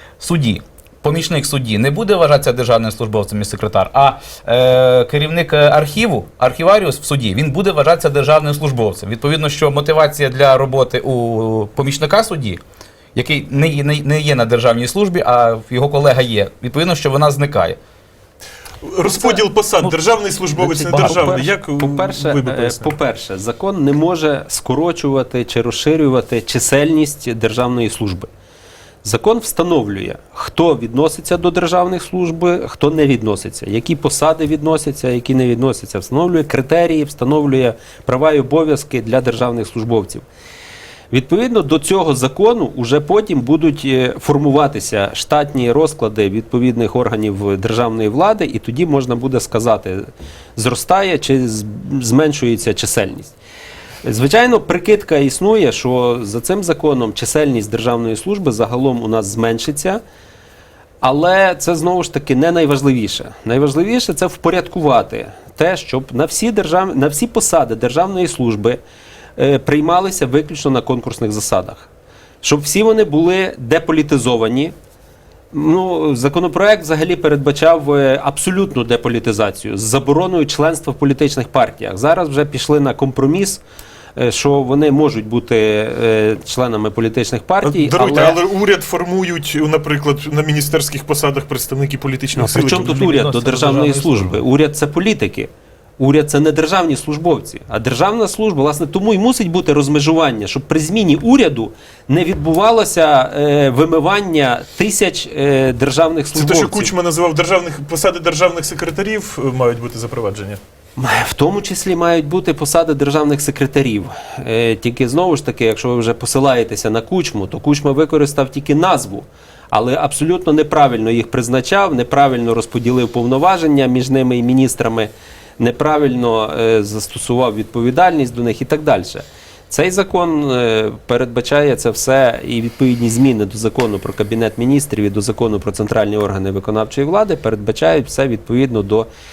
суді. Помічник судді не буде вважатися державним службовцем і секретар, а е, керівник е, архіву, архіваріус в суді, він буде вважатися державним службовцем. Відповідно, що мотивація для роботи у помічника судді, який не, є- не, не є на державній службі, а його колега є, відповідно, що вона зникає. Розподіл посад, ну, державний службовець, не державний. Як по-перше, ви би е, по-перше, закон не може скорочувати чи розширювати чисельність державної служби. Закон встановлює, хто відноситься до державної служби, хто не відноситься, які посади відносяться, які не відносяться. Встановлює критерії, встановлює права і обов'язки для державних службовців. Відповідно до цього закону, уже потім будуть е, формуватися штатні розклади відповідних органів державної влади, і тоді можна буде сказати, зростає чи зменшується чисельність. Звичайно, прикидка існує, що за цим законом чисельність державної служби загалом у нас зменшиться. Але це знову ж таки не найважливіше. Найважливіше це впорядкувати те, щоб на всі, держав... на всі посади державної служби е, приймалися виключно на конкурсних засадах. Щоб всі вони були деполітизовані. Ну, законопроект взагалі передбачав е, абсолютну деполітизацію з забороною членства в політичних партіях. Зараз вже пішли на компроміс е, що вони можуть бути е, членами політичних партій. Даруйте, але... але... уряд формують, наприклад, на міністерських посадах представники політичних Ну, сил. при чому тут уряд до державної державної служби? служби. Уряд це політики. Уряд це не державні службовці. А державна служба, власне, тому і мусить бути розмежування, щоб при зміні уряду не відбувалося е, вимивання тисяч е, державних Це те, що Кучма називав державних посади державних секретарів, е, мають бути запроваджені. В тому числі мають бути посади державних секретарів. Е, Тільки знову ж таки, якщо ви вже посилаєтеся на кучму, то кучма використав тільки назву, але абсолютно неправильно їх призначав, неправильно розподілив повноваження між ними і міністрами, неправильно е, застосував відповідальність до них і так далі. Цей закон е, передбачає це все і відповідні зміни до закону про кабінет міністрів і до закону про центральні органи виконавчої влади передбачають все відповідно до